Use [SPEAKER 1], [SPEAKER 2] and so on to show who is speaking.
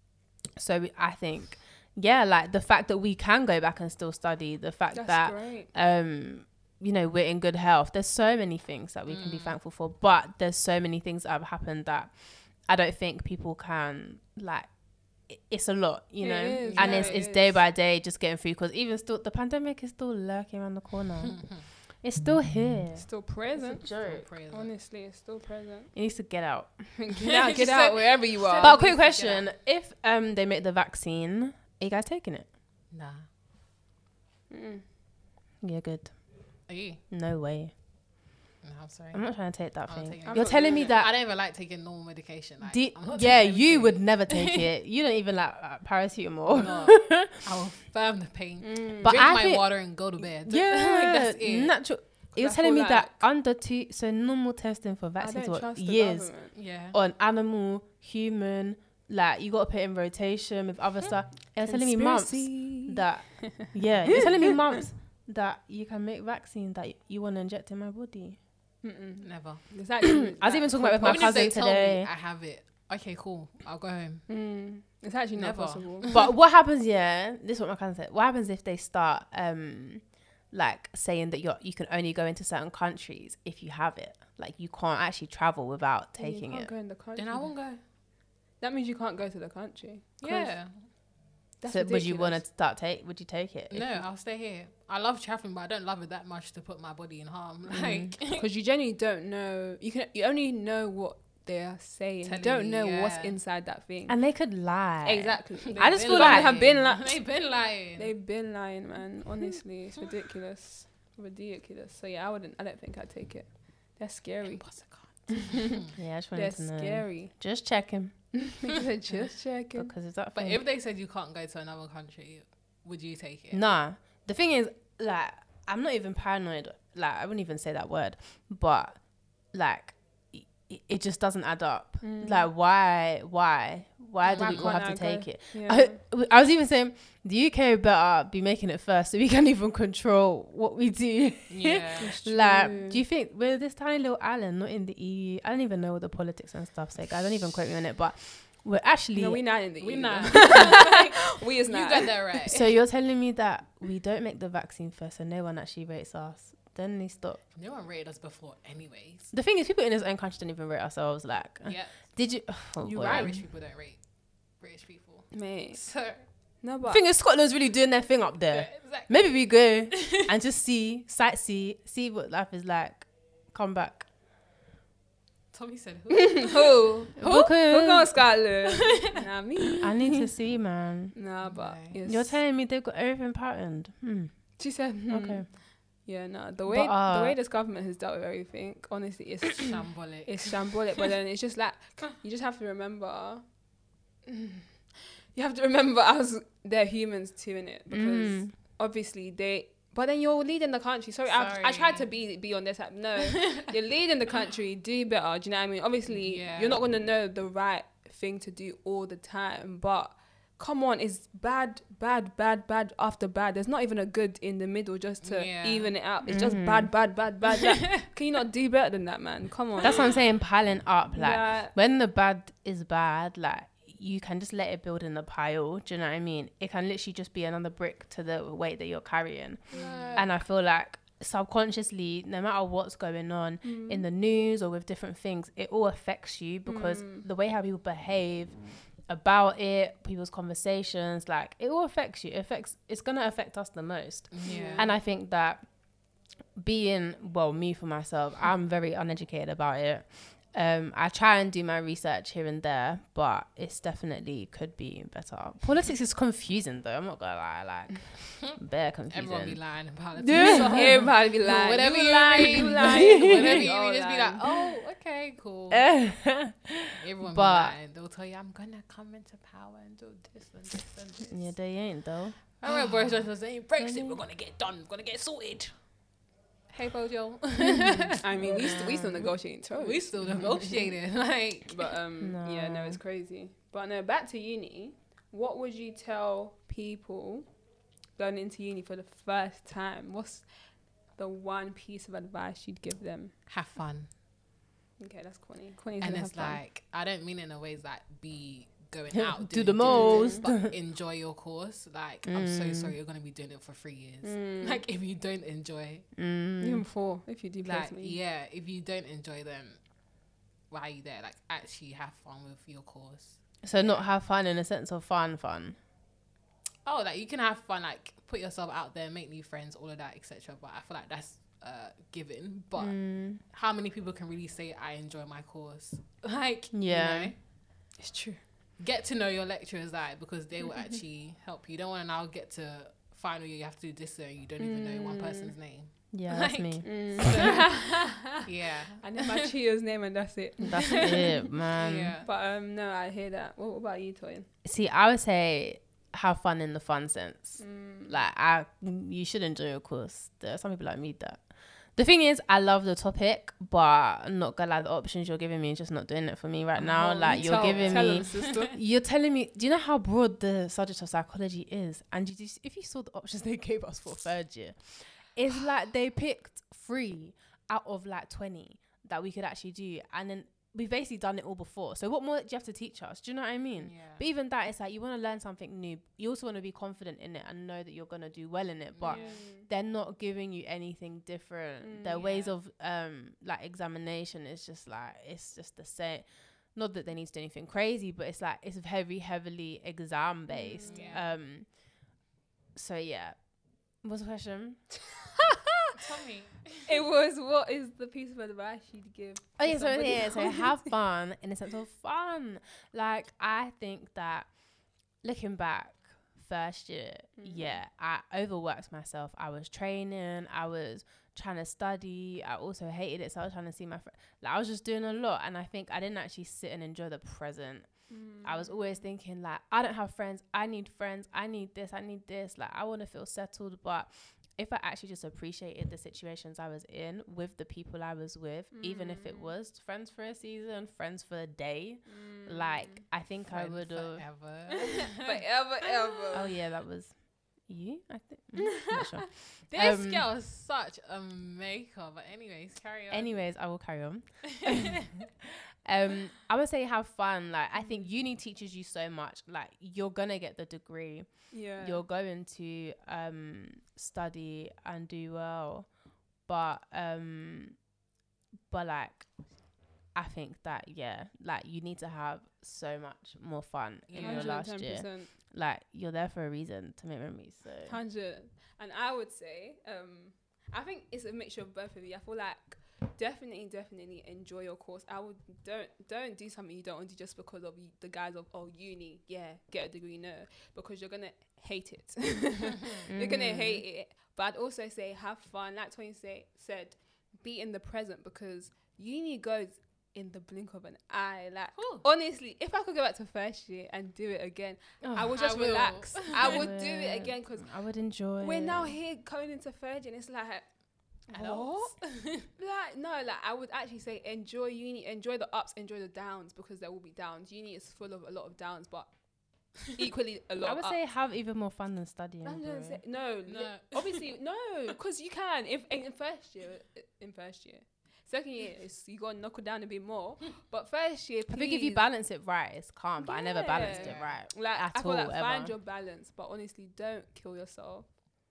[SPEAKER 1] So we- I think, yeah, like the fact that we can go back and still study, the fact
[SPEAKER 2] That's
[SPEAKER 1] that
[SPEAKER 2] great.
[SPEAKER 1] um you know we're in good health there's so many things that we can be
[SPEAKER 3] Mm.
[SPEAKER 1] thankful for but there's so many things that have happened that i don't think people can like i- it's a lot you
[SPEAKER 2] It
[SPEAKER 1] know
[SPEAKER 2] is,
[SPEAKER 1] and
[SPEAKER 3] no,
[SPEAKER 1] it's,
[SPEAKER 2] it
[SPEAKER 1] it's day
[SPEAKER 2] is.
[SPEAKER 1] by day just getting through because even still the pandemic is still lurking around the corner
[SPEAKER 3] Hmm.
[SPEAKER 1] it's still here
[SPEAKER 2] It's still present.
[SPEAKER 1] it's a joke Oh,
[SPEAKER 2] Honestly, it's still present.
[SPEAKER 1] it needs to get out
[SPEAKER 2] get out, get
[SPEAKER 3] Just
[SPEAKER 2] out
[SPEAKER 3] so-
[SPEAKER 2] wherever you
[SPEAKER 3] so-
[SPEAKER 2] are.
[SPEAKER 1] but
[SPEAKER 3] Oh, needs
[SPEAKER 1] quick
[SPEAKER 3] to get
[SPEAKER 1] question if um they make the vaccine are you guys taking it
[SPEAKER 3] Nah.
[SPEAKER 2] Mm.
[SPEAKER 1] yeah good
[SPEAKER 3] Are you?
[SPEAKER 1] no way
[SPEAKER 3] No, I'm sorry.
[SPEAKER 1] i'm not trying to take that
[SPEAKER 3] I'll
[SPEAKER 1] thing
[SPEAKER 3] take it. I'm
[SPEAKER 1] you're
[SPEAKER 2] not
[SPEAKER 1] telling
[SPEAKER 2] doing
[SPEAKER 1] me
[SPEAKER 2] it.
[SPEAKER 1] that
[SPEAKER 3] I don't even like taking normal medication. Like,
[SPEAKER 1] Do,
[SPEAKER 3] I'm not
[SPEAKER 1] yeah,
[SPEAKER 3] taking
[SPEAKER 1] you
[SPEAKER 3] anything.
[SPEAKER 1] would never take it. You don't even like uh, paracetamol.
[SPEAKER 3] No. I will firm the pain.
[SPEAKER 2] Mm.
[SPEAKER 1] But
[SPEAKER 3] Drink
[SPEAKER 1] I
[SPEAKER 3] my
[SPEAKER 1] think-
[SPEAKER 3] water and go to bed.
[SPEAKER 1] yeah,
[SPEAKER 3] like, that's it.
[SPEAKER 1] natural. You're
[SPEAKER 2] I
[SPEAKER 1] telling me
[SPEAKER 2] feel
[SPEAKER 1] that under two, so normal testing for
[SPEAKER 2] I
[SPEAKER 1] vaccines
[SPEAKER 2] don't
[SPEAKER 1] what
[SPEAKER 2] trust the
[SPEAKER 1] years
[SPEAKER 2] government.
[SPEAKER 3] Yeah.
[SPEAKER 1] on animal, human, like you got to put in rotation with other stuff. You're telling me months
[SPEAKER 2] Conspiracy.
[SPEAKER 1] that yeah, you're telling me months that you can make vaccine that you want to inject in my body.
[SPEAKER 2] Mm-mm.
[SPEAKER 3] Never.
[SPEAKER 2] Is that even-
[SPEAKER 1] I was
[SPEAKER 2] that
[SPEAKER 1] even talking about with my
[SPEAKER 2] compos-
[SPEAKER 3] Even if they
[SPEAKER 1] cousin
[SPEAKER 3] tell me
[SPEAKER 1] today.
[SPEAKER 3] I have it. Okay, cool. I'll go home.
[SPEAKER 2] Mm. It's actually not
[SPEAKER 3] Never.
[SPEAKER 2] possible.
[SPEAKER 1] But what happens? Yeah, this is what my cousin said. What happens if they start um, like saying that you you can only go into certain countries if you have it? Like you can't actually travel without
[SPEAKER 2] Then
[SPEAKER 1] taking
[SPEAKER 2] you can't
[SPEAKER 1] it.
[SPEAKER 2] Go in the country.
[SPEAKER 3] Then I won't go.
[SPEAKER 2] That means you can't go to the country. 'Cause
[SPEAKER 3] Yeah.
[SPEAKER 2] That's
[SPEAKER 1] so would you want
[SPEAKER 2] ridiculous.
[SPEAKER 1] to start take? Would you take it? if
[SPEAKER 3] No,
[SPEAKER 1] you-
[SPEAKER 3] I'll stay here. I love traveling, but I don't love it that much to put my body in harm. Like,
[SPEAKER 2] because you generally don't know you can you only know what they are saying you
[SPEAKER 3] Telling
[SPEAKER 2] don't
[SPEAKER 3] you,
[SPEAKER 2] know what's
[SPEAKER 3] yeah.
[SPEAKER 2] inside that thing
[SPEAKER 1] and they could lie.
[SPEAKER 2] exactly
[SPEAKER 1] I just feel
[SPEAKER 2] like-
[SPEAKER 3] they
[SPEAKER 2] have been li-
[SPEAKER 3] They've been lying.
[SPEAKER 2] they've been lying man honestly it's ridiculous ridiculous so yeah i wouldn't i don't think i'd take it they're scary
[SPEAKER 1] Yeah, I just
[SPEAKER 2] they're
[SPEAKER 1] wanted to know.
[SPEAKER 2] scary
[SPEAKER 1] Just checking
[SPEAKER 2] They're just checking
[SPEAKER 1] because is that
[SPEAKER 3] But
[SPEAKER 2] Mm.
[SPEAKER 1] thing-
[SPEAKER 3] if they said you can't go to another country, would you take it?
[SPEAKER 1] Nah. The thing is, like, I'm not even paranoid. Like, I wouldn't even say that word. But, like, i- i- it just doesn't add up.
[SPEAKER 2] Mm.
[SPEAKER 1] Like, why, why, why do
[SPEAKER 2] Why
[SPEAKER 1] we all
[SPEAKER 2] can't
[SPEAKER 1] have to
[SPEAKER 2] I go?
[SPEAKER 1] take it?
[SPEAKER 2] yeah.
[SPEAKER 1] I, I was even saying the UK better be making it first so we can even control what we do.
[SPEAKER 3] Yeah.
[SPEAKER 2] It's true.
[SPEAKER 1] Like, do you think we're this tiny little island, not in the EU? I don't even know what the politics and stuff say. guys. Don't even quote me on it, but we're actually.
[SPEAKER 2] no, we not in the
[SPEAKER 3] we
[SPEAKER 2] EU,
[SPEAKER 3] not.
[SPEAKER 2] man. we is
[SPEAKER 3] you
[SPEAKER 2] not
[SPEAKER 3] got that right.
[SPEAKER 1] so you're telling me that we don't make the vaccine first, and no one actually rates us. Then they stop.
[SPEAKER 3] no one rated us before, anyways.
[SPEAKER 1] The thing is, people in this own country don't even rate ourselves. Like,
[SPEAKER 3] Yeah.
[SPEAKER 1] did you? Oh,
[SPEAKER 2] You
[SPEAKER 1] boy.
[SPEAKER 2] right.
[SPEAKER 3] Irish people don't rate British people.
[SPEAKER 2] mate
[SPEAKER 3] So
[SPEAKER 2] no
[SPEAKER 1] The
[SPEAKER 2] but
[SPEAKER 1] thing is, Scotland's really doing their thing up there.
[SPEAKER 3] exactly.
[SPEAKER 1] Maybe we go and just see, sightsee, see what life is like. Come back.
[SPEAKER 3] Tommy said who?
[SPEAKER 2] who
[SPEAKER 1] Because
[SPEAKER 2] who going Scotland nah me
[SPEAKER 1] I need to see, man.
[SPEAKER 2] nah but
[SPEAKER 3] No.
[SPEAKER 2] yes.
[SPEAKER 1] You're telling me they've got everything patterned. Hmm.
[SPEAKER 2] she said hmm.
[SPEAKER 1] Okay.
[SPEAKER 2] Yeah, no. The way
[SPEAKER 1] uh,
[SPEAKER 2] the way this government has dealt with everything, honestly, it's
[SPEAKER 3] Shambolic.
[SPEAKER 2] it's shambolic. But then it's just like you just have to remember. You have to remember us. They're humans too, in it because
[SPEAKER 1] Mm.
[SPEAKER 2] obviously they. But then you're leading the country. Sorry, I, I tried to be be on this app. No, you're leading the country. Do better. Do you know what I mean? Obviously,
[SPEAKER 3] Yeah.
[SPEAKER 2] you're not gonna know the right thing to do all the time. But come on, it's bad, bad, bad, bad after bad. There's not even a good in the middle just to
[SPEAKER 3] Yeah.
[SPEAKER 2] even it out. It's just
[SPEAKER 1] Mhm.
[SPEAKER 2] bad, bad, bad, bad. Like, can you not do better than that, man? Come on.
[SPEAKER 1] That's what I'm saying. Piling up, like
[SPEAKER 2] Yeah.
[SPEAKER 1] when the bad is bad, like you can just let it build in the pile. Do you know what I mean? It can literally just be another brick to the weight that you're carrying. And I feel like subconsciously, no matter what's going on
[SPEAKER 2] Mm.
[SPEAKER 1] in the news or with different things, it all affects you because
[SPEAKER 2] Mm.
[SPEAKER 1] the way how people behave about it, people's conversations, like it all affects you. It affects. It's gonna affect us the most.
[SPEAKER 3] yeah.
[SPEAKER 1] And I think that being, well, me for myself, I'm very uneducated about it. Um, I try and do my research here and there, but it's definitely could be better. Politics is confusing though, I'm not gonna lie, like bare
[SPEAKER 3] Everyone be
[SPEAKER 1] confusing.
[SPEAKER 3] lying about it.
[SPEAKER 1] Yeah.
[SPEAKER 2] So everybody be lying.
[SPEAKER 3] whatever
[SPEAKER 2] you
[SPEAKER 3] you
[SPEAKER 2] lying,
[SPEAKER 3] read,
[SPEAKER 2] you lying,
[SPEAKER 3] Whatever
[SPEAKER 2] We
[SPEAKER 3] you
[SPEAKER 2] all
[SPEAKER 3] read, just be like,
[SPEAKER 2] lying. Eh,
[SPEAKER 3] oh, okay, cool. Everyone
[SPEAKER 1] But-
[SPEAKER 3] be lying. They'll tell you, I'm gonna come into power and do this and this and this.
[SPEAKER 1] yeah, they ain't though.
[SPEAKER 3] I remember Boris Johnson saying, Brexit, we're gonna get done, we're gonna get sorted. Hey Bojo,
[SPEAKER 2] I mean, we still oh. we still negotiating terms.
[SPEAKER 3] we still negotiating. Like,
[SPEAKER 2] But um, yeah, no,
[SPEAKER 1] No.
[SPEAKER 2] it's crazy. But no, back to uni. What would you tell people going into uni for the first time? What's the one piece of advice you'd give them?
[SPEAKER 3] have fun.
[SPEAKER 2] Okay, that's corny. Corny
[SPEAKER 3] and it's like I don't mean in a way like be going out,
[SPEAKER 1] Do
[SPEAKER 3] doing
[SPEAKER 1] the
[SPEAKER 3] diligence,
[SPEAKER 1] most.
[SPEAKER 3] but enjoy your course. Like, I'm so
[SPEAKER 1] Mm.
[SPEAKER 3] sorry, you're gonna be doing it for three years.
[SPEAKER 2] Mm.
[SPEAKER 3] Like, if you don't enjoy,
[SPEAKER 2] even
[SPEAKER 1] Mm.
[SPEAKER 2] four, if you do
[SPEAKER 3] like,
[SPEAKER 2] placement.
[SPEAKER 3] yeah, if you don't enjoy, then why are you there? Like, actually have fun with your course.
[SPEAKER 1] So not have fun in a sense of fun, fun.
[SPEAKER 3] Oh, like you can have fun, like put yourself out there, make new friends, all of that, etc. But I feel like that's uh given. But
[SPEAKER 1] Mm.
[SPEAKER 3] how many people can really say I enjoy my course? Like,
[SPEAKER 1] Yeah.
[SPEAKER 3] you know,
[SPEAKER 2] It's true.
[SPEAKER 3] get to know your lecturers, like because they will actually help you. You Don't want to now get to final year, you have to do this, and you don't even know one
[SPEAKER 2] Mm.
[SPEAKER 3] person's name.
[SPEAKER 1] Yeah, that's
[SPEAKER 3] Like-
[SPEAKER 1] me.
[SPEAKER 3] Yeah,
[SPEAKER 2] I know my cheer's name and that's it.
[SPEAKER 1] That's it, man.
[SPEAKER 3] yeah.
[SPEAKER 2] But um, no, I hear that. What about you, Toyin?
[SPEAKER 1] See, I would say have fun in the fun sense.
[SPEAKER 2] Mm.
[SPEAKER 1] Like, I you should enjoy your course. There are some people like me that. The thing is, I love the topic, but I'm not gonna lie, the options you're giving me is just not doing it for me right now.
[SPEAKER 3] Oh,
[SPEAKER 1] like, you're
[SPEAKER 2] Tell-
[SPEAKER 1] giving
[SPEAKER 2] tell
[SPEAKER 1] me.
[SPEAKER 2] them, sister.
[SPEAKER 1] You're telling me, do you know how broad the subject of psychology is? And you just, if you saw the options they gave us for third year, it's like they picked three out of like 20 that we could actually do. And then we've basically done it all before. So, what more do you have to teach us? Do you know what I mean? But even that, it's like you want to learn something new. You also want to be confident in it and know that you're going to do well in it. But
[SPEAKER 3] Yeah.
[SPEAKER 1] they're not giving you anything different.
[SPEAKER 2] Mm,
[SPEAKER 1] Their ways
[SPEAKER 3] yeah.
[SPEAKER 1] of um like examination is just like it's just the same. Not that they need to do anything crazy, but it's like it's very heavily exam based.
[SPEAKER 3] Mm, yeah.
[SPEAKER 1] Um so yeah. What's the question?
[SPEAKER 3] Tell me.
[SPEAKER 2] it was what is the piece of advice you'd give?
[SPEAKER 1] Oh
[SPEAKER 2] to
[SPEAKER 1] yeah, so
[SPEAKER 2] somebody
[SPEAKER 1] yeah, so
[SPEAKER 2] else?
[SPEAKER 1] have fun in a sense of fun. Like I think that looking back first year,
[SPEAKER 2] Mhm.
[SPEAKER 1] yeah, I overworked myself. I was training, I was trying to study, I also hated it, so I was trying to see my friend. Like I was just doing a lot and I think I didn't actually sit and enjoy the present.
[SPEAKER 2] Hmm.
[SPEAKER 1] I was always thinking like I don't have friends, I need friends, I need this, I need this. Like I want to feel settled, but if I actually just appreciated the situations I was in with the people I was with, even if it
[SPEAKER 2] Mm.
[SPEAKER 1] was friends for a season, friends for a day, like I think I
[SPEAKER 3] Friend
[SPEAKER 1] would have.
[SPEAKER 3] forever.
[SPEAKER 2] forever, ever.
[SPEAKER 1] Oh yeah, that was you. I think. Mm, not sure.
[SPEAKER 3] This
[SPEAKER 1] Um,
[SPEAKER 3] girl is such a maker. But anyways, carry on.
[SPEAKER 1] Anyways, I will carry on. um, I would say have fun. Like I think uni teaches you so much. Like you're gonna get the degree.
[SPEAKER 2] yeah.
[SPEAKER 1] you're going to um study and do well but um but like i think that yeah like you need to have so much more fun in
[SPEAKER 3] Yeah.
[SPEAKER 1] your last
[SPEAKER 2] 110%.
[SPEAKER 1] year like you're there for a reason to make memories so
[SPEAKER 2] Tangent. And I would say, um, I think it's a mixture of both of you. I feel like definitely, definitely enjoy your course. I would don't don't do something you don't want to do just because of the guise of oh uni, yeah, get a degree, no, because you're gonna hate it. you're gonna
[SPEAKER 1] Mm.
[SPEAKER 2] hate it. But I'd also say have fun. Like Tony say, said, be in the present because uni goes in the blink of an eye. Like
[SPEAKER 3] Cool.
[SPEAKER 2] honestly, if I could go back to first year and do it again, I would
[SPEAKER 3] I
[SPEAKER 2] just
[SPEAKER 3] will.
[SPEAKER 2] relax. I
[SPEAKER 1] I
[SPEAKER 2] would do it
[SPEAKER 1] would.
[SPEAKER 2] again because
[SPEAKER 1] Oh, i would enjoy
[SPEAKER 2] we're now
[SPEAKER 1] it.
[SPEAKER 2] here going into third year and it's like
[SPEAKER 3] Adults.
[SPEAKER 2] like no like i would actually say enjoy uni enjoy the ups enjoy the downs because there will be downs uni is full of a lot of downs but equally a lot
[SPEAKER 1] i
[SPEAKER 2] of
[SPEAKER 1] would
[SPEAKER 2] ups.
[SPEAKER 1] say have even more fun than studying
[SPEAKER 2] I'm
[SPEAKER 1] bro.
[SPEAKER 2] gonna say- no, li-
[SPEAKER 3] No.
[SPEAKER 2] obviously no because you can if in in first year in first year second year is you gotta knuckle down a bit more but first year
[SPEAKER 1] i think if you
[SPEAKER 2] please,
[SPEAKER 1] balance it right it's calm but i never balanced it
[SPEAKER 2] Yeah.
[SPEAKER 1] right
[SPEAKER 2] like
[SPEAKER 1] at
[SPEAKER 2] I feel like
[SPEAKER 1] all,
[SPEAKER 2] find
[SPEAKER 1] ever.
[SPEAKER 2] your balance, but honestly, don't kill yourself